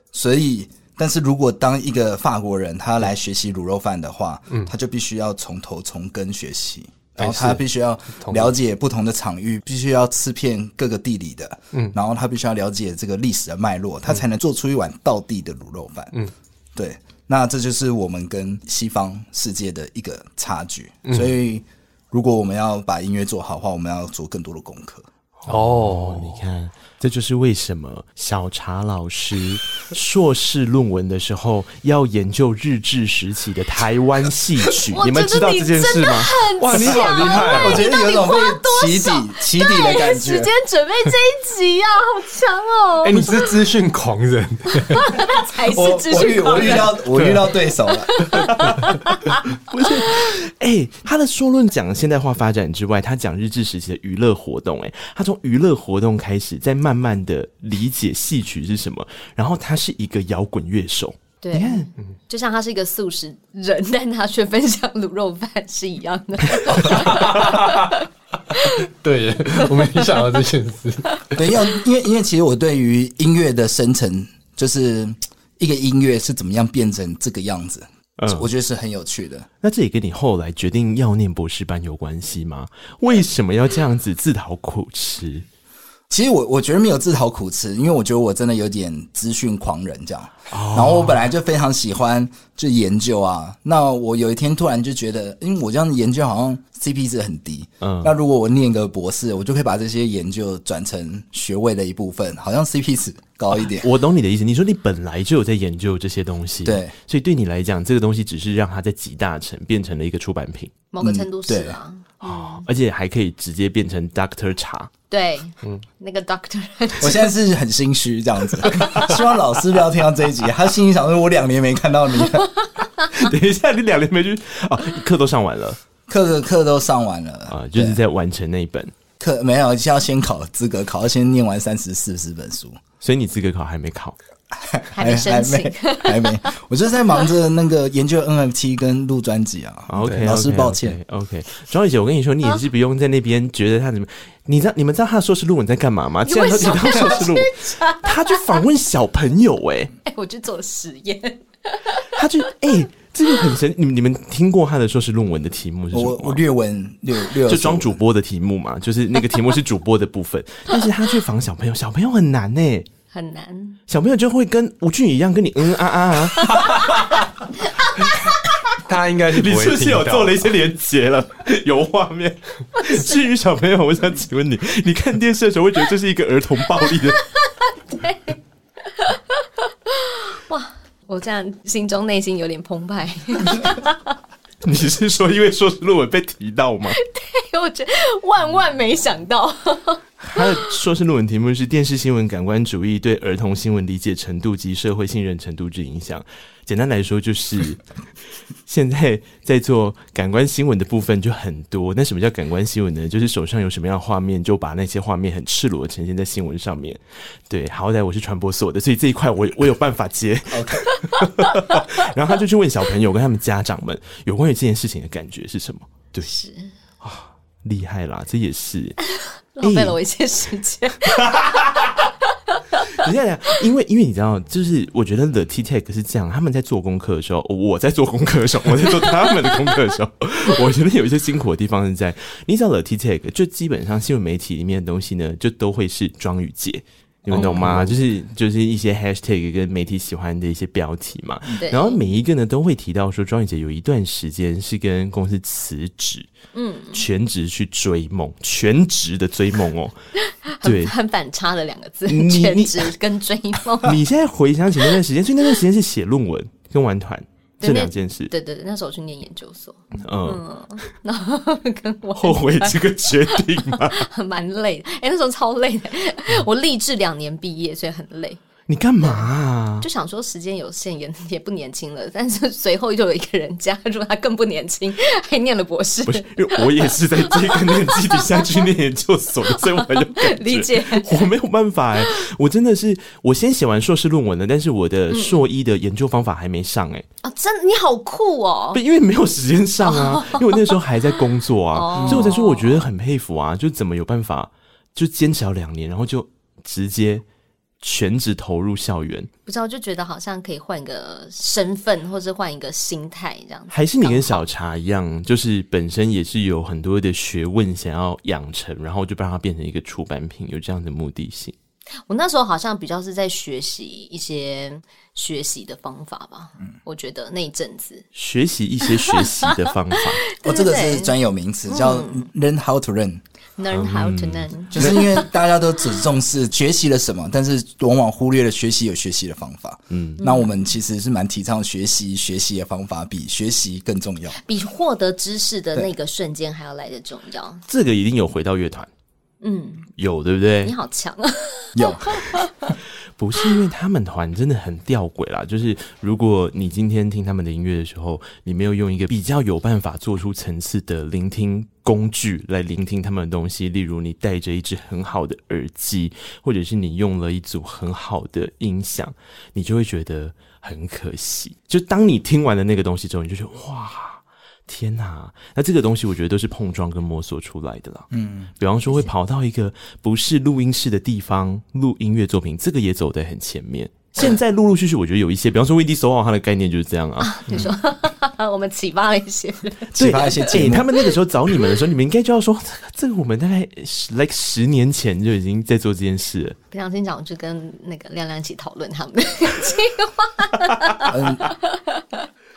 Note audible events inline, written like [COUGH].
所以。但是如果当一个法国人他来学习卤肉饭的话，他就必须要从头从根学习，然后嗯哎他是必须要同意了解不同的场域，必须要吃遍各个地理的，嗯，然后他必须要了解这个历史的脉络，他才能做出一碗道地的卤肉饭，嗯，对，嗯那这就是我们跟西方世界的一个差距，所以如果我们要把音乐做好的话，我们要做更多的功课。哦，你看，这就是为什么小茶老师硕士论文的时候要研究日治时期的台湾戏曲。你们知道这件事吗？哇，你好厉害！哦我觉得有一种被起到底起底的感时觉间。准备这一集呀、好强哦！哎，你是资讯狂 [LAUGHS] 人，他才我是知我遇识狂我遇人。到我遇到对手了， [LAUGHS] 哎、他的说论讲现代化发展之外，他讲日治时期的娱乐活动、哎，他从娱乐活动开始，再慢慢的理解戏曲是什么，然后他是一个摇滚乐手。对，嗯就像他是一个素食人， [LAUGHS] 但他却分享卤肉饭是一样的。对耶，我没想到这件事。 [LAUGHS] 对，要因为因为其实我对于音乐的生成，就是一个音乐是怎么样变成这个样子，嗯我觉得是很有趣的。那这也跟你后来决定要念博士班有关系吗？为什么要这样子自讨苦吃？其实我我觉得没有自讨苦吃，因为我觉得我真的有点资讯狂人这样。然后我本来就非常喜欢就研究啊，那我有一天突然就觉得，因为我这样研究好像 CP 值很低，嗯嗯，那如果我念个博士，我就可以把这些研究转成学位的一部分，好像 CP 值高一点。我懂你的意思，你说你本来就有在研究这些东西，对，所以对你来讲，这个东西只是让它在集大成变成了一个出版品， [LAUGHS] 某个程度是啊，而且还可以直接变成 Doctor 茶。对，嗯那个 doctor [LAUGHS] 哎我现在是很心虚这样子， [LAUGHS] 希望老师不要听到这一集，他心里想说，我两年没看到你了， [LAUGHS] [LAUGHS] 等一下，你两年没去哦，课都上完了课的课都上完了啊、啊，就是在完成那一本，课没有，是要先考资格考，要先念完三十四十本书。所以你资格考还没考。还没申请，还 [LAUGHS] 没，还没，我就是在忙着那个研究 NFT 跟录专辑啊。 OK，老师抱歉，。 OK，庄宇姐，我跟你说，你也是不用在那边觉得他怎么，你知道你们知道他的硕士论文在干嘛吗？既然都提到硕士论文，他去访问小朋友、哎，哎、我去做实验。他去哎。这个很神，你们你们听过他的硕士论文的题目是什么我吗？我略文略略有就所装主闻，播的题目嘛，就是那个题目是主播的 [LAUGHS] 部分，但是他去访小朋友，小朋友很难呢、欸很难，小朋友就会跟吴俊宇一样跟你嗯嗯啊啊啊， [LAUGHS] 他应该是不 [LAUGHS] 你会是不是听有到啊做了一些连结了？ [LAUGHS] 有画面。至于小朋友，我想请问你，你看电视的时候会觉得这是一个儿童暴力的？ [LAUGHS] 我这样心中内心有点澎湃。 [LAUGHS] 你是说因为硕士论文被提到吗？我觉得万万没想到，哎他的硕士论文题目是《电视新闻感官主义对儿童新闻理解程度及社会信任程度之影响》。简单来说，就是现在在做感官新闻的部分就很多。那什么叫感官新闻呢？就是手上有什么样的画面，就把那些画面很赤裸地呈现在新闻上面。对，好歹我是传播所的，所以这一块我我有办法接。然后他就去问小朋友跟他们家长们有关于这件事情的感觉是什么。对，是啊，厉害啦，这也是。浪费了我一些时间。你在讲，因为因为你知道，就是我觉得 The T Tech 是这样，他们在做功课的时候，我在做功课的时候，我在做他们的功课的时候， [LAUGHS] 我觉得有一些辛苦的地方是在，你知道 The T Tech 就基本上新闻媒体里面的东西呢，就都会是庄语界。你们懂哦吗就是就是一些 hashtag 跟媒体喜欢的一些标题嘛，对然后每一个呢都会提到说，庄宇姐有一段时间是跟公司辞职，嗯，全职去追梦，全职的追梦哦，[LAUGHS] 对，很反差的两个字，你全职跟追梦。 [LAUGHS] [LAUGHS] 你现在回想起那段时间，所以那段时间是写论文跟玩团对这那两件事，对对对，那时候我去念研究所，嗯，然后跟我后悔这个决定吗？ [LAUGHS] 蛮累的。哎、那时候超累的，[LAUGHS] 嗯我励志两年毕业，所以很累。 [LAUGHS] 你干嘛啊？就想说时间有限，也也不年轻了。但是随后又有一个人加入，他更不年轻，还念了博士不。是，因为我也是在这个年纪底下去念研究所的，所以我很有感觉 [LAUGHS] 理解。我没有办法哎、我真的是，我先写完硕士论文了，但是我嗯的硕一的研究方法还没上哎、啊，真你好酷哦不，！因为没有时间上啊，因为我那时候还在工作啊，所以我才说我觉得很佩服啊，就怎么有办法就坚持了两年，然后就直接全职投入校园。不知道就觉得好像可以换一个身份，或是换一个心态这样子。还是你跟小茶一样，就是本身也是有很多的学问想要养成，然后就让它变成一个出版品，有这样的目的性。我那时候好像比较是在学习一些学习的方法吧，嗯我觉得那一阵子学习一些学习的方法，对哦，这个对嗯是专有名词，叫 learn how to learn，嗯 learn how to learn，、就是因为大家都只重视学习了什么，但是往往忽略了学习有学习的方法。嗯，那我们其实是蛮提倡学习学习的方法比学习更重要。比获得知识的那个瞬间还要来的重要。这个一定有回到乐团，嗯，有对不对？你好强啊！有，不是因为他们团真的很吊诡啦，就是如果你今天听他们的音乐的时候，你没有用一个比较有办法做出层次的聆听工具来聆听他们的东西，例如你戴着一只很好的耳机，或者是你用了一组很好的音响，你就会觉得很可惜。就当你听完了那个东西之后，你就觉得哇。天呐，那这个东西我觉得都是碰撞跟摸索出来的啦。嗯，比方说会跑到一个不是录音室的地方录音乐作品，这个也走得很前面。现在陆陆续续，我觉得有一些，比方说《危地守望》，它的概念就是这样啊。你说，呃我们启发了一些 [LAUGHS] 人，对启发一些节哎目他们那个时候找你们的时候，你们应该就要说，这个这个我们大概十 like 十年前就已经在做这件事 [LAUGHS] 了。平常心讲，我就跟那个亮亮一起讨论他们的 [LAUGHS] 计划。